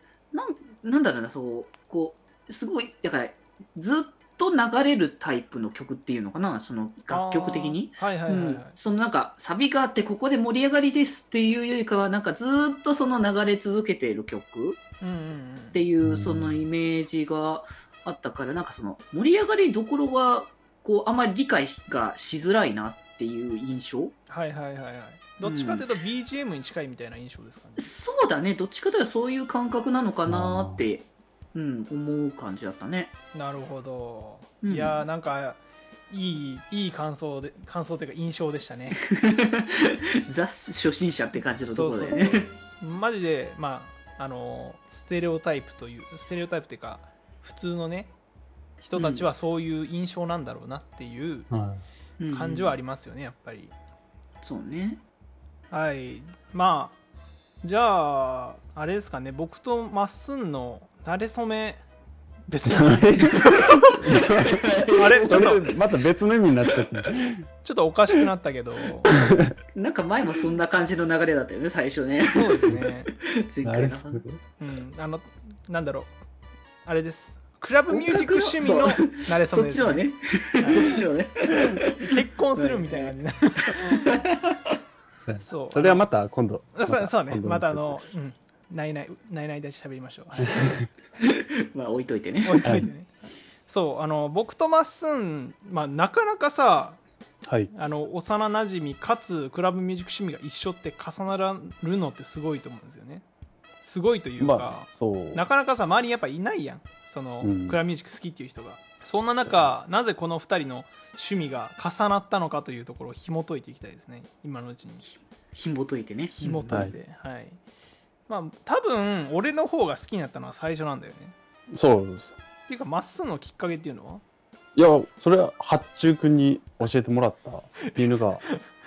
なんなんだろうな、そう、こう、すごい、だから、ずっと流れるタイプの曲っていうのかな、その楽曲的に？そのなんかサビがあってここで盛り上がりですっていうよりかはなんかずーっとその流れ続けている曲うんうんうんっていううん。そのイメージがあったから、なんかその盛り上がりどころがこうあまり理解がしづらいなっていう印象？はいはいはいはい。どっちかというと BGM に近いみたいな印象ですかね、そうだね。どっちかというとそういう感覚なのかなって、うん、思う感じだったね。なるほど、うん。いやーなんかいいいい感想で感想というか印象でしたね。ザ初心者って感じのところだよね。そうマジでまああのステレオタイプというステレオタイプっていうか普通のね人たちはそういう印象なんだろうなっていう感じはありますよねやっぱり。そうね。はい。まあじゃああれですかね僕とまっすんの馴れ初め？別に。あれ？い。ちょっと。それまた別の意味になっちゃって。ちょっとおかしくなったけど。なんか前もそんな感じの流れだったよね、最初ね。そうですね。前。うん。あのなんだろう。あれです。クラブミュージック趣味の馴れ初そめです、っちはね。はい。そっちはね。結婚するみたいな感じねそう。それはまた今度。あそうそうね。またあの説、うん、ないないないないで喋りましょう、は い まあ置いといてね。置いといてね。そうあの僕とまっすん、まあ、なかなかさはい。あの幼なじみかつクラブミュージック趣味が一緒って重なるのってすごいと思うんですよね。すごいというか、まあ、そう。なかなかさ周りにやっぱいないやん。その、うん。クラブミュージック好きっていう人が。そんな中なぜこの2人の趣味が重なったのかというところを紐解いていきたいですね。今のうちに。紐解いてね。紐解いて、はいまあ多分俺の方が好きになったのは最初なんだよねそうです。っていうかまっすぐのきっかけっていうのは？いや、それは八中君に教えてもらったっていうのが